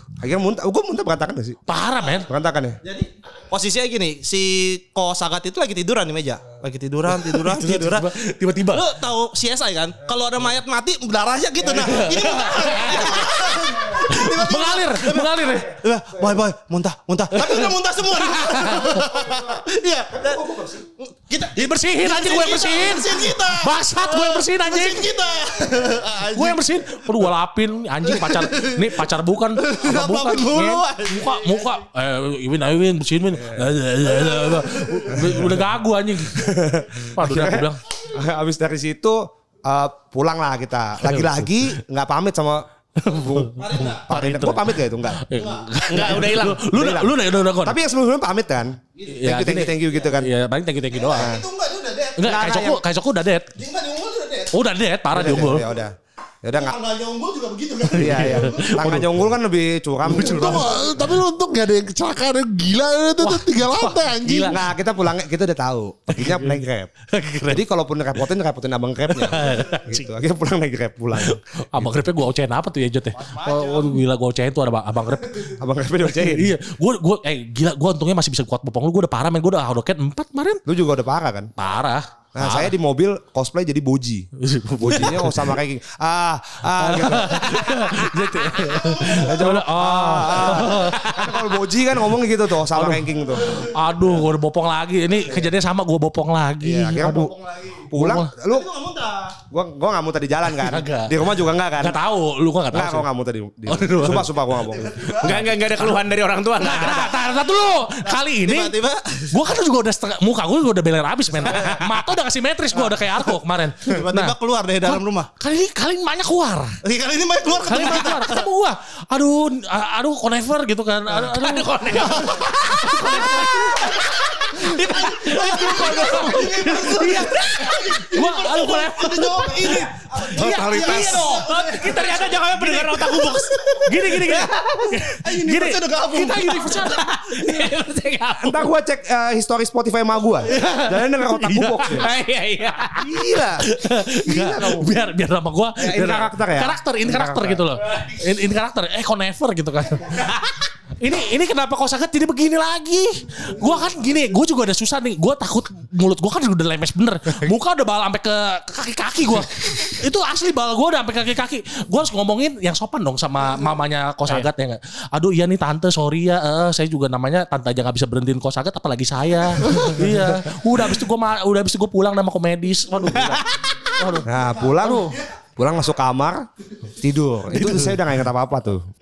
Akhirnya muntah. Gue muntah berantakan gak sih? Parah, men. Berantakan ya? Jadi posisinya gini, si Ko Sagat itu lagi tiduran di meja. Lagi tiduran, tiduran, tiduran. Tiba-tiba. Lu tahu CSI kan? Kalau ada mayat mati darahnya gitu nah. Ini Mengalir, mengalir ya. Boy boy muntah muntah tapi udah muntah semua iya kita Dibersihin anjing gue bersihin. bersihin kita Bangsat gue bersihin anjing. bersihin kita Gue yang bersihin. Aduh gue lapin anjing pacar. Nih pacar bukan. Apa bukan. Muka, muka. Eh, Iwin, Iwin bersihin Win. Udah- Udah gagu anjing. Waduh udah aku bilang. Habis dari situ eh, pulang lah kita. Lagi-lagi nggak pamit sama Rinda. Gue pamit gak itu? Enggak. Enggak, udah hilang. Lu udah lu udah udah udah kon. Tapi yang sebelum-sebelumnya pamit kan? Ya, Thank you, thank you, thank you gitu kan. Iya, paling thank you thank you doang. itu enggak dead Enggak, Nggak, kayak kayak Coko udah dead. diunggul udah dead udah dead, parah di unggul. Ya udah. Ya udah nggak. tanggalnya unggul juga begitu kan Iya iya. Tangannya unggul kan lebih curam. Tunggu, tapi lu untung gak ada yang kecelakaan yang gila itu tuh tiga lantai anjing. Nah kita pulang kita udah tahu. Perginya naik grab. Jadi kalaupun repotin repotin abang grabnya. gitu. Akhirnya pulang naik grab pulang. Abang Grabnya gue ocehin apa tuh ya Jot ya? Oh, oh, gila gue ocehin tuh ada abang- abang Grab. Abang grabnya diocehin. iya, gue gue eh gila gue untungnya masih bisa kuat bopong lu. Gue udah parah men, gue udah hardcat 4 kemarin. Lu juga udah parah kan? Parah. Nah saya di mobil cosplay jadi boji. Bojinya oh sama kayak. Ah, ah gitu. Gitu. Nah, coba, ah, ah. Kan kalau boji kan ngomong gitu tuh sama ranking tuh. Aduh, gue udah bopong lagi. Ini kejadian sama gue bopong lagi. Iya, akhirnya Aduh. bopong Pulang, lu gua gua nggak muntah di jalan kan. Di rumah juga enggak kan? Gak tahu, lu kok gak tahu Enggak, sih. gua nggak muntah di, di Oh. Sumpah, sumpah gua nggak bohong. Enggak, enggak, enggak ada keluhan dari orang tua. Enggak ada. Nah, tar, tar dulu. Kali ini Tiba-tiba. gue kan juga udah setengah muka gue udah beler abis men. Mata udah kasih metris gue udah kayak Arko kemarin. tiba-tiba Nah, keluar dari dalam rumah Kali ini kali ini banyak keluar. Ih, kali ini main keluar Kali ini kita keluar ketemu gua. Aduh, a- aduh Conever gitu kan. Aduh, aduh Conever. Iya. Gua aduh jawab ini Iya, iya dong. Kita ternyata jangan pendengar otak box. Gini gini gini. Gini. universe udah gabung. Kita universe Entar gua cek eh, history Spotify ma gua. Dan denger otak box. Iya, iya. Gila. Enggak, biar biar nama gua Ya, in biar- karakter ya? Karakter, in In karakter karakter. gitu loh. In, in karakter. Eh Conever gitu kan. ini ini kenapa kau sakit jadi begini lagi? Gua kan gini, gua juga udah susah nih. Gua takut mulut gua kan udah lemes bener. Muka udah bal sampai ke kaki-kaki gua. Itu asli bal gua udah sampai kaki-kaki. Gua harus ngomongin yang sopan dong sama mamanya Kosagat ya enggak. Aduh iya nih tante sorry ya. Eh, saya juga namanya tante aja nggak bisa berhentiin Kosagat apalagi saya. iya. Udah habis itu gua udah habis itu gua pulang sama komedis. Waduh. Waduh. Nah pulang, pulang masuk kamar, tidur. Itu saya udah gak ingat apa-apa tuh.